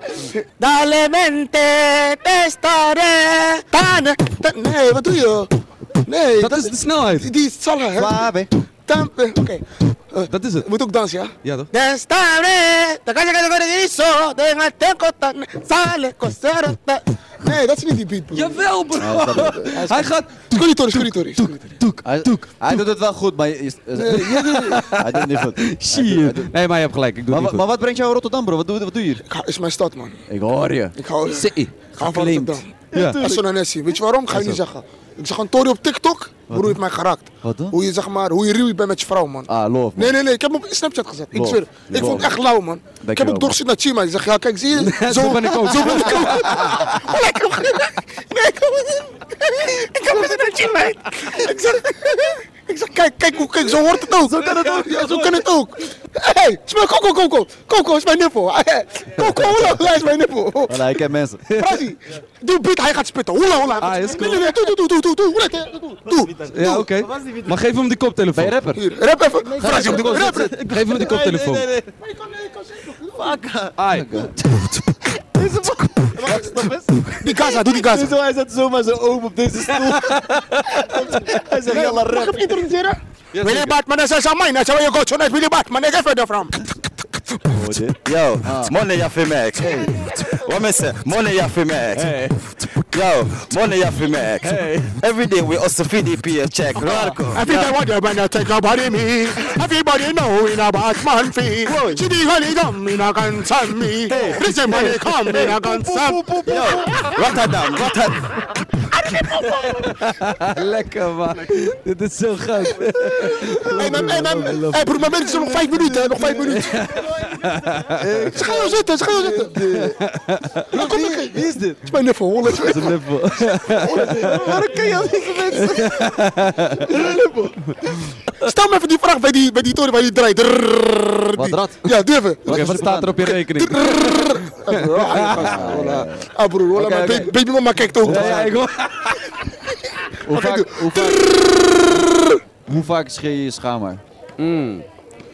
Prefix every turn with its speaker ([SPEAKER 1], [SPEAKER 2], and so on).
[SPEAKER 1] Dale mente, testaré. Tan, tan, eh, nee, wat doe je?
[SPEAKER 2] Nee,
[SPEAKER 3] dat, is de snelheid.
[SPEAKER 2] Die is zalig, hè?
[SPEAKER 3] Suave.
[SPEAKER 2] Tamp- eh, Oké.
[SPEAKER 3] dat is het.
[SPEAKER 2] Moet ook dansen, ja?
[SPEAKER 3] Ja, toch?
[SPEAKER 1] Testaré. De casa que te corrizo, déjate cotan, sale, cosera.
[SPEAKER 2] eh. Nee, dat is niet die beat, bro.
[SPEAKER 3] Jawel, bro.
[SPEAKER 2] Hij
[SPEAKER 3] gaat...
[SPEAKER 2] Scurritori, scurritori.
[SPEAKER 3] Ah,
[SPEAKER 4] Hij, hij doet het wel goed, maar... je- je- hij doet het niet goed.
[SPEAKER 3] Shit. Nee, maar je hebt gelijk. Ik doe
[SPEAKER 4] Maar,
[SPEAKER 3] het niet
[SPEAKER 4] wa-
[SPEAKER 3] goed.
[SPEAKER 4] maar wat brengt jou in Rotterdam, bro? Wat doe, wat doe je hier?
[SPEAKER 2] Het is mijn stad, man.
[SPEAKER 4] Ik hoor je.
[SPEAKER 2] Ik hou
[SPEAKER 3] City.
[SPEAKER 2] Ik hou van Rotterdam.
[SPEAKER 4] Ja.
[SPEAKER 2] Ja. Asonanesi. Weet je waarom? Ga je niet zeggen. Ik zag een tory op TikTok. Hoe je het mij geraakt.
[SPEAKER 4] Wat dan?
[SPEAKER 2] Hoe je zeg maar, hoe je ruw bent met je vrouw, man.
[SPEAKER 4] Ah, love, man.
[SPEAKER 2] Nee, nee, nee. Ik heb hem op Snapchat gezet. Ik
[SPEAKER 4] Love.
[SPEAKER 2] zweer. Ik
[SPEAKER 4] Love.
[SPEAKER 2] vond het echt lauw, man. ik heb
[SPEAKER 4] wel,
[SPEAKER 2] ook doorgezien naar Chima. Ik zeg, ja, kijk, zie je?
[SPEAKER 3] Zo ben ik ook.
[SPEAKER 2] Zo ben ik ook. Maar ik heb hem- Nee, ik heb hem- Ik heb hem naar Chima. Ik zeg... Ik zeg, kijk, kijk, hoe- kijk, zo hoort het ook. Zo kan het ook. Ja, zo kan het ook. hey, smel Coco, Coco. Coco is mijn nippel. Hey, Coco, hola, hola, is mijn nippel.
[SPEAKER 4] Voilà, ik ken mensen.
[SPEAKER 2] Frazi, doe beat, hij gaat spitten. Hoela, hoela. Ah, is cool. Nee, nee, nee, doe, doe, doe, doe, doe, hoela, doe, doe, doe.
[SPEAKER 3] Ja, oké. Maar geef hem die koptelefoon. Ben rapper?
[SPEAKER 2] Hier, Rap even. Frazi op de
[SPEAKER 3] Kom,
[SPEAKER 2] rap.
[SPEAKER 3] zet- zet- Geef hem die koptelefoon.
[SPEAKER 4] Nee, nee,
[SPEAKER 3] Ai.
[SPEAKER 2] Die Gaza, doe die Gaza.
[SPEAKER 4] Hij zet zomaar zijn oom op deze stoel. hij zegt,
[SPEAKER 2] Nee,
[SPEAKER 4] jalla
[SPEAKER 2] Mag ik
[SPEAKER 4] rap.
[SPEAKER 2] hem introduceren? Willy Batman is als mijn, dat zou je goed zo net Willy Batman, ik even ervan.
[SPEAKER 5] Yo, money ja voor mij. Wat mensen, money ja voor mij. Yo, money ja voor mij. Every day we also VDP a check. Rarko.
[SPEAKER 2] I think I want you when I take nobody me. Everybody know in a Batman fee. She the holy gum in a gun some me. Listen when they come in a gun some.
[SPEAKER 5] Rotterdam, Rotterdam.
[SPEAKER 3] Lekker man. Dit is zo goud.
[SPEAKER 2] Hey, mijn- hey, mijn- hey, broer, mijn mensen zijn nog vijf minuten, hè, nog vijf minuten. Ze gaan jou zitten, ze gaan jou zitten. Dan kom ik.
[SPEAKER 4] Wie is dit?
[SPEAKER 2] Het is mijn niffel, hoor. Het
[SPEAKER 4] Dat is een lippel.
[SPEAKER 2] Waarom ken je al deze mensen? Stel me even die vraag bij die, bij die toren waar je draait. Drrrr,
[SPEAKER 3] Wat,
[SPEAKER 2] die-
[SPEAKER 3] rad?
[SPEAKER 2] Ja, doe even.
[SPEAKER 3] Oké, wat staat er op je rekening?
[SPEAKER 2] Ah broer, hola, mijn baby- babymama kijkt ook.
[SPEAKER 4] Ja, ja, ik hoor. Hoe
[SPEAKER 2] Oké,
[SPEAKER 4] vaak,
[SPEAKER 2] doe.
[SPEAKER 4] hoe vaak, hoe vaak scheer je je schaamhaar? Mm.